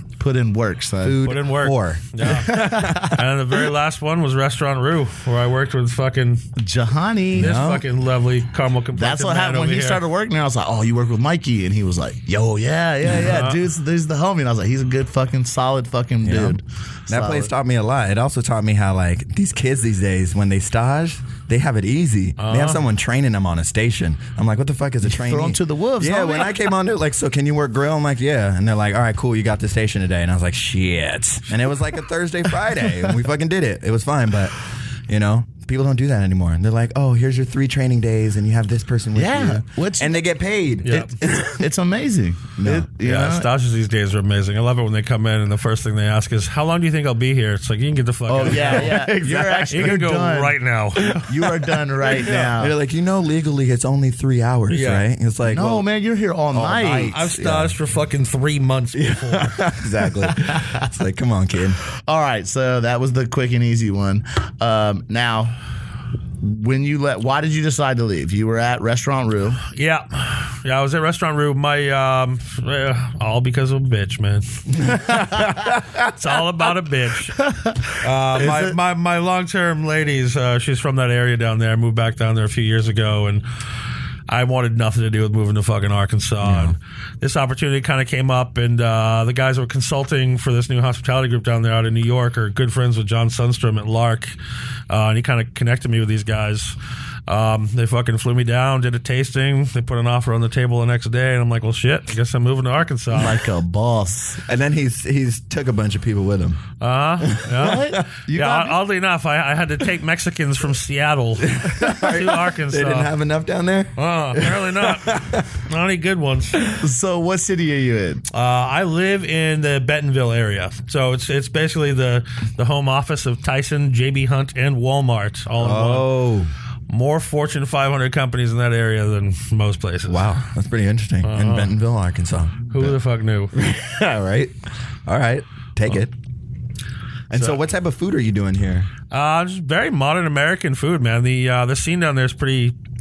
Put in work, son. Put in work. Or Yeah. and then the very last one was Restaurant Rue, where I worked with fucking Jahani. this fucking lovely caramel complexion. That's what man happened when over he here. started working. There, I was like, "Oh, you work with Mikey," and he was like, "Yo, yeah, yeah, Uh-huh. yeah, dude's dude's the homie." And I was like, "He's a good fucking solid fucking Yeah. dude." That Solid. place taught me a lot. It also taught me how like these kids these days when they stage, they have it easy. They have someone training them on a station. I'm like, what the fuck is a train? them Uh-huh. to the wolves, Yeah, homie. when I came on there, like, so can you work grill? I'm like, yeah, and they're like, all right, cool, you got the station today, and I was like, shit, and it was like a Thursday Friday, and we fucking did it. It was fine, but you know. People don't do that anymore. And they're like, "Oh, here's your three training days, and you have this person with Yeah, you." what's- and they get paid. Yeah. It's, it's amazing. It- you Yeah, know? stashes these days are amazing. I love it when they come in and the first thing they ask is, "How long do you think I'll be here?" It's like you can get the fuck. Oh out of yeah, here. yeah. You're actually you can you're go done. right now. You are done right now. They're like, you know, legally it's only three hours, Yeah. right? It's like, No, well, man, you're here all, night. night. I've stashed for fucking three months before. exactly. it's like, come on, kid. All right, so that was the quick and easy one. Um, now, when you let, why did you decide to leave? You were at Restaurant Rue. Yeah, yeah. I was at Restaurant Room. My um, eh, all because of a bitch, man. it's all about a bitch. Uh, my, my my long term ladies. Uh, she's from that area down there. I moved back down there a few years ago, and I wanted nothing to do with moving to fucking Arkansas. And this opportunity kind of came up, and uh, the guys that were consulting for this new hospitality group down there out in New York are good friends with John Sundstrom at Lark, uh, and he kind of connected me with these guys. Um, they fucking flew me down, did a tasting. They put an offer on the table the next day, and I'm like, well, shit, I guess I'm moving to Arkansas. Like a boss. And then he's he's took a bunch of people with him. Uh, yeah. What? You yeah, got me? oddly enough, I, I had to take Mexicans from Seattle to Arkansas. They didn't have enough down there. Uh, apparently not. not any good ones. Uh, So, what city are you in? I live in the Bentonville area, so it's it's Oh. basically the the home office of Tyson, JB Hunt, and Walmart all in one. More Fortune 500 companies in that area than most places. Wow, that's pretty interesting. Uh-huh. In Bentonville, Arkansas. Who the fuck knew? All right. All right. Take it. And so, what type of food are you doing here? Uh, just very modern American food, man. The uh, the scene down there is pretty